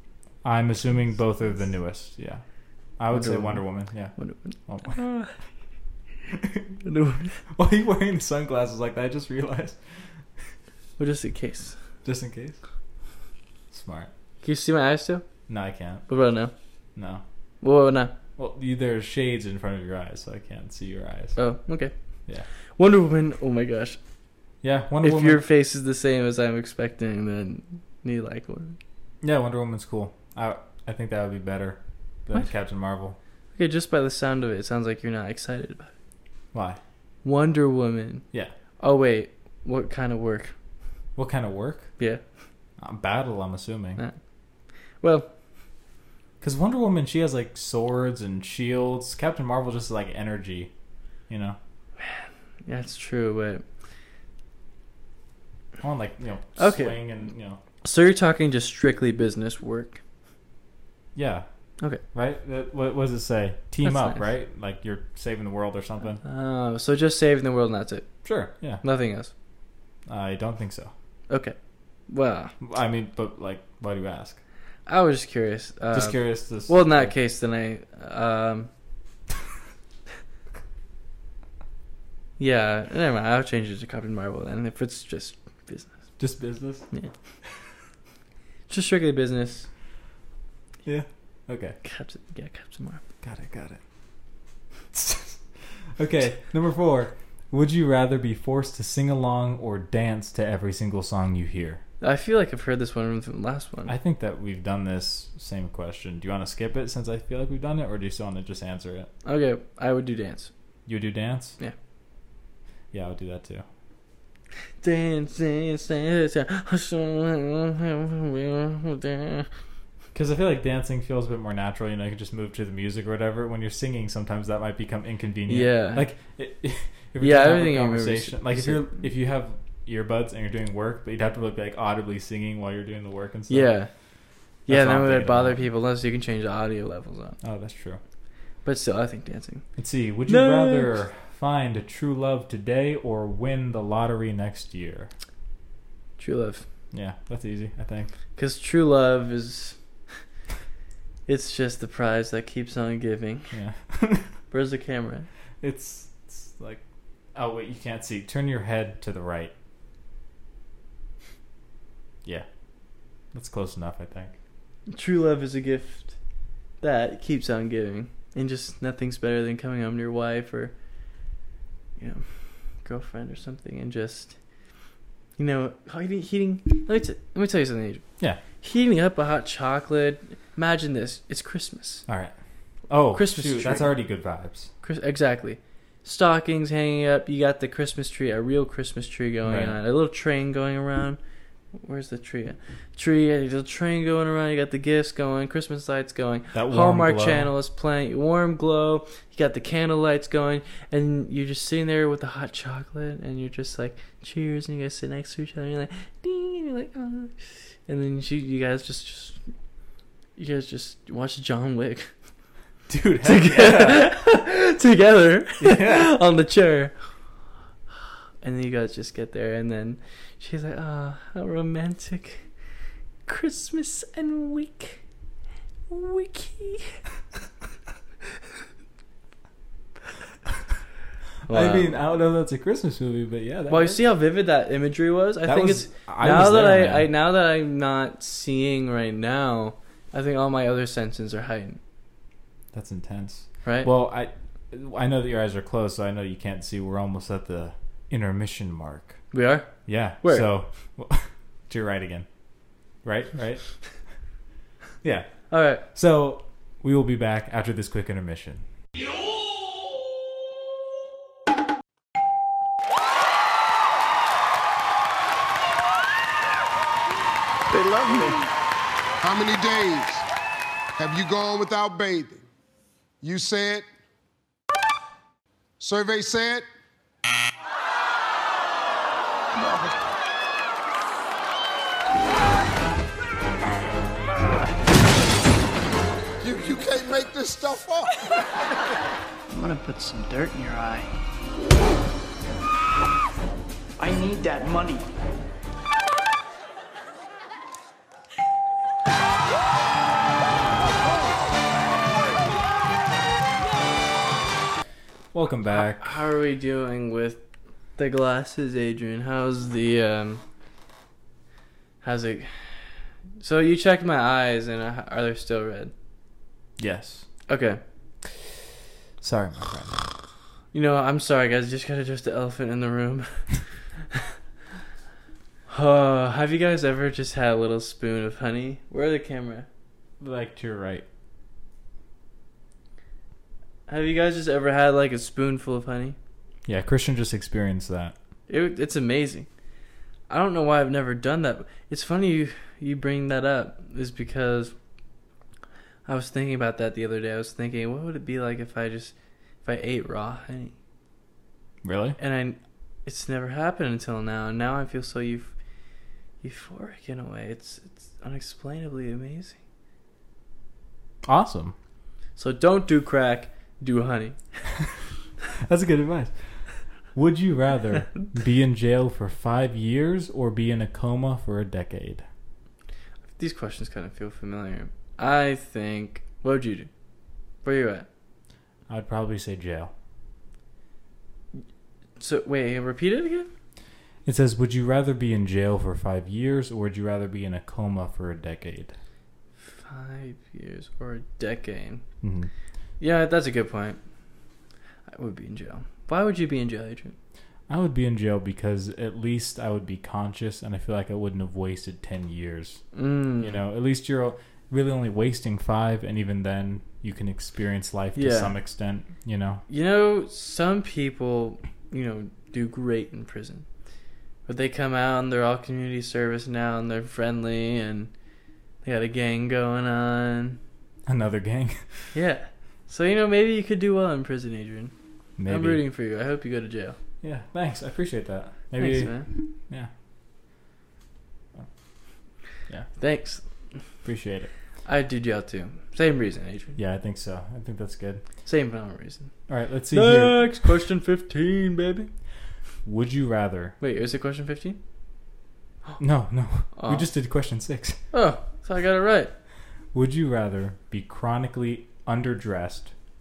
I'm assuming both are the newest. Yeah, I would Wonder say Woman. Wonder Woman. Yeah. Wonder Oh. Woman. Wonder Woman. Why are you wearing sunglasses like that? I just realized. well, just in case. Just in case. Smart. Can you see my eyes too? No, I can't. What about now? No. Whoa, now. Well, you, there are shades in front of your eyes, so I can't see your eyes. Oh, okay. Yeah. Wonder Woman. Oh my gosh. Yeah, Wonder if Woman. your face is the same as I'm expecting, then you like one. Yeah, Wonder Woman's cool. I I think that would be better than What? Captain Marvel. Okay, just by the sound of it, it sounds like you're not excited about it. Why? Wonder Woman. Yeah. Oh wait, what kind of work? What kind of work? Yeah. Uh, battle, I'm assuming. Uh, Well, Because Wonder Woman, she has like swords and shields. Captain Marvel just like energy, you know. yeah, it's true, I want like you know Okay. swing and you know but so you're talking just strictly business work. Yeah, Okay. Right? That- What, what does it say? Team That's up, nice. right? Like you're saving the world or something. Oh, so just saving the world and that's it. Sure. Yeah. Nothing else. I don't think so. Okay. Well, I mean, but like, why do you ask? I was just curious. Uh, Just curious. oh, This. Well, in that case, then I. Um, yeah, never mind. I'll change it to Captain Marvel then. If it's just business, Just business. just strictly business. Yeah. Okay. Captain, yeah, Captain Marvel. Got it. Got it. okay. Number four. Would you rather be forced to sing along or dance to every single song you hear? I feel like I've heard this one from the last one. I think that we've done this same question. Do you want to skip it since I feel like we've done it, or do you still want to just answer it? okay, I would do dance. You would do dance? Yeah. Yeah, I would do that too. Dance, dance, dance. yeah. Because I feel like dancing feels a bit more natural. You know, you can just move to the music or whatever. When you're singing, sometimes that might become inconvenient. Yeah. Like, it, if you're trying Yeah, to have a everything I remember conversation. is- Like if is- you're if you have earbuds and you're doing work, but you'd have to look like audibly singing while you're doing the work and stuff. Yeah, yeah. That's what I'm Then it thinking would bother about. people unless you can change the audio levels up. Oh, that's true. But still, I think dancing. Let's see. Would you Next. rather find a true love today or win the lottery next year? True love. Yeah, that's easy. I think. Because true love is. It's just the prize that keeps on giving. Yeah. Where's the camera? It's, it's like, oh wait, you can't see. Turn your head to the right. Yeah, that's close enough, I think. True love is a gift that keeps on giving. And just nothing's better than coming home to your wife or, you know, girlfriend or something and just, you know, heating. heating let, me t- let me tell you something, Adrian. Yeah. Heating up a hot chocolate. Imagine this. It's Christmas. All right. Oh, Christmas shoot, tree. that's already good vibes. Chris- exactly. Stockings hanging up. You got the Christmas tree, a real Christmas tree going Right. on. A little train going around. Where's the tree? At? Tree, a little train going around. You got the gifts going, Christmas lights going. That warm Hallmark glow. Channel is playing. Warm glow. You got the candle lights going, and you're just sitting there with the hot chocolate, and you're just like, cheers, and you guys sit next to each other, and you're like, ding, and you're like, oh. and then you, you guys just, just, you guys just watch John Wick Dude, heck yeah. together, together Yeah. on the chair. And then you guys just get there, and then she's like, "Ah, how romantic, Christmas and week, wiki." I mean, I don't know if that's a Christmas movie, but yeah. That well, you works. see how vivid that imagery was. I That think was- it's I now was that there, I, I man. now that I'm not seeing right now. I think all my other senses are heightened, that's intense. right? Well, I, I know that your eyes are closed, so I know you can't see. We're almost at the intermission mark. we are. Yeah. Where? So, well, to your right again. Right. Right. yeah. All right. So we will be back after this quick intermission. They love me. How many days have you gone without bathing? You said, survey said, you, you can't make this stuff up. I'm gonna put some dirt in your eye. I need that money. Welcome back. How are we doing with the glasses, Adrian? How's the um? How's it? So you checked my eyes, and uh, are they still red? Yes. Okay. Sorry, my friend. You know, I'm sorry, guys. Just gotta address the elephant in the room. Uh, have you guys ever just had a little spoon of honey? Where the camera? Like to your right. Have you guys just ever had like a spoonful of honey? Yeah, Christian just experienced that. It, it's amazing. I don't know why I've never done that. It's funny you, you bring that up, is because I was thinking about that the other day. I was thinking, what would it be like if I just if I ate raw honey? Really? And I, it's never happened until now. And now I feel so euf, euphoric in a way. It's it's unexplainably amazing. Awesome. So don't do crack, do honey. That's good advice. Would you rather be in jail for five years or be in a coma for a decade? These questions kind of feel familiar. I think. What would you do? Where you at? I'd probably say jail. So wait, repeat it again. It says, Would you rather be in jail for five years or would you rather be in a coma for a decade? Five years or a decade. Mhm. Yeah, that's a good point. I would be in jail. Why would you be in jail, Adrian? I would be in jail because at least I would be conscious and I feel like I wouldn't have wasted 10 years. Mm. You know, at least you're really only wasting five, and even then, you can experience life to Yeah. some extent, you know? You know, some people, you know, do great in prison. But they come out and they're all community service now and they're friendly and they got a gang going on. Another gang. Yeah. So, you know, maybe you could do well in prison, Adrian. Maybe. I'm rooting for you. I hope you go to jail. Yeah, thanks. I appreciate that. Maybe. Maybe. Thanks, man. Yeah, Thanks. appreciate it. I'd do jail too. Same reason, Adrian. Yeah, I think so. I think that's good. Same final reason. All right, let's see here. Next, question 15, baby. Would you rather? Wait, is it question 15? No, no. Oh. We just did question six. Oh, so I got it right. Would you rather be chronically underdressed